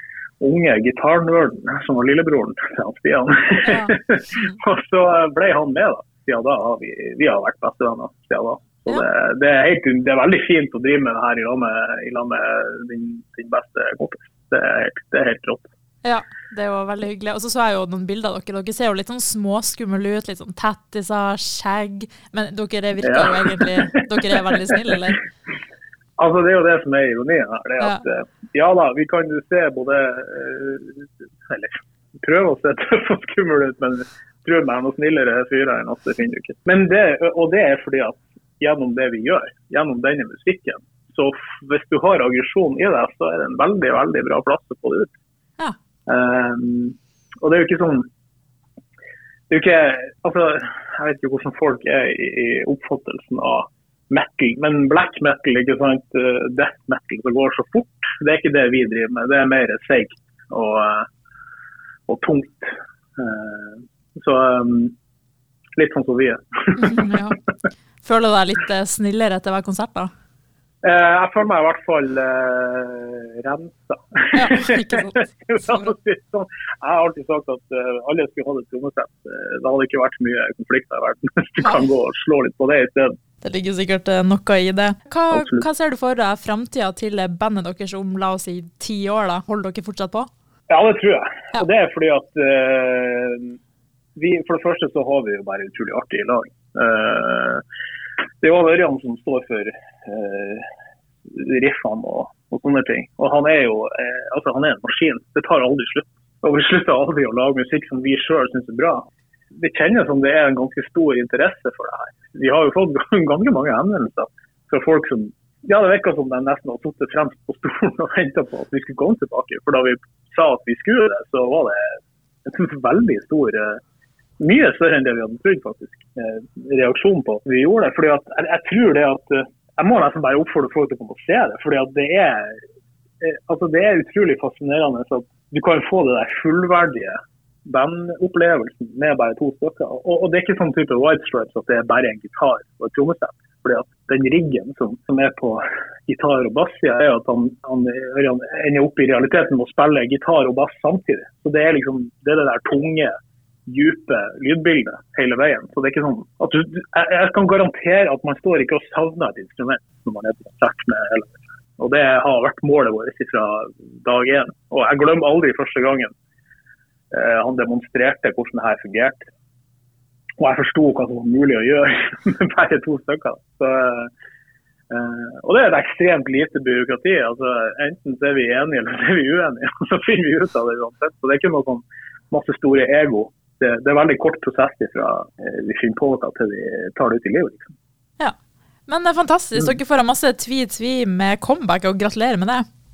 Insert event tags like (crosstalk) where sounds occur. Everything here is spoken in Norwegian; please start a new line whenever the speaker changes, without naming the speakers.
unge gitarnerden som var lillebroren til Stian. Ja. (laughs) og så ble han med, da. Siden da har vi, vi har vært bestevenner siden da. Så ja. det, det, er helt, det, er veldig fint å drive med det her i lag med, med din, din, beste kompis. Det er, det er helt rått.
Ja, det var veldig hyggelig. Og så så jeg jo noen bilder av dere. Dere ser jo litt sånn småskumle ut. Litt sånn tattiser, skjegg. Men dere virker ja. jo egentlig Dere er veldig snille, eller?
Altså, Det er jo det som er ironien her. det at ja. Eh, ja da, vi kan jo se både eh, Eller prøve å se tøffe og skumle ut, men tror meg noe snillere fyrer enn oss, det finner du ikke. Men det, og det er fordi at gjennom det vi gjør, gjennom denne musikken, så hvis du har aggresjon i deg, så er det en veldig veldig bra plass å få det ut.
Ja.
Um, og det er jo ikke sånn det er jo ikke, altså, Jeg vet ikke hvordan folk er i, i oppfattelsen av metal, men black metal, ikke sant, uh, death metal, som går så fort, det er ikke det vi driver med. Det er mer seigt og, uh, og tungt. Uh, så um, litt sånn som vi er. (laughs)
ja. Føler du deg litt snillere etter hver konsert, da?
Eh, jeg føler meg i hvert fall uh, rensa. Ja, (laughs) sånn. jeg har alltid sagt at uh, alle skulle ha et trommesett. Det hadde ikke vært mye konflikter i verden (laughs) hvis du kan gå og slå litt på det isteden.
Det ligger sikkert eh, noe i det. Hva, hva ser du for deg framtida til bandet deres om la oss si ti år? da? Holder dere fortsatt på?
Ja, det tror jeg. Ja. Og det er fordi at uh, vi, For det første så har vi jo bare utrolig artig i lag. Uh, det er jo Ørjan som står for riffene og, og, sånne ting. Og han er jo altså han er en maskin. Det tar aldri slutt. Og vi (laughs) slutter aldri å lage musikk som vi sjøl syns er bra det kjennes som det er en ganske stor interesse for det her. Vi har jo fått (laughs) ganske mange henvendelser fra folk som ja, det virka som de nesten har sittet fremst på stolen og (laughs) venta på at vi skulle komme tilbake. For da vi sa at vi skulle det, så var det en veldig stor eh, Mye større enn det vi hadde trodd, faktisk. Reaksjonen reaksjon på at vi gjorde det. Fordi at jeg, jeg tror det at eh, Jeg må nesten bare oppfordre folk til å komme og se det. fordi det er, altså det er utrolig fascinerende at du kan få det der fullverdige bandopplevelsen med bare to stykker. Og, og, det er ikke sånn type White Stripes at det er bare en gitar og et trommesett. fordi at den riggen som, som er på gitar og bass, er at han, han, han, ender opp i realiteten med å spille gitar og bass samtidig. Så Det er liksom det, er det der tunge, dype lydbildet hele veien. Så det er ikke sånn at du, jeg, jeg kan garantere at man står ikke og savner et instrument når man er på konsert med hele og Det har vært målet vårt fra dag én. Og jeg glemmer aldri første gangen Eh, han demonstrerte hvordan det her fungerte. Og jeg forsto hva som var mulig å gjøre (laughs) med bare to stykker. Så, eh, og det er et ekstremt lite byråkrati. altså Enten så er vi enige eller så er vi uenige. (laughs) Så finner vi ut av det uansett. Så det er ikke noe sånn masse store ego. Det, det er veldig kort prosess fra uh, vi finner på noe til vi tar det ut i livet. liksom.
Ja, Men det er fantastisk. Mm. Dere får masse tvi-tvi med comeback, og gratulerer med det.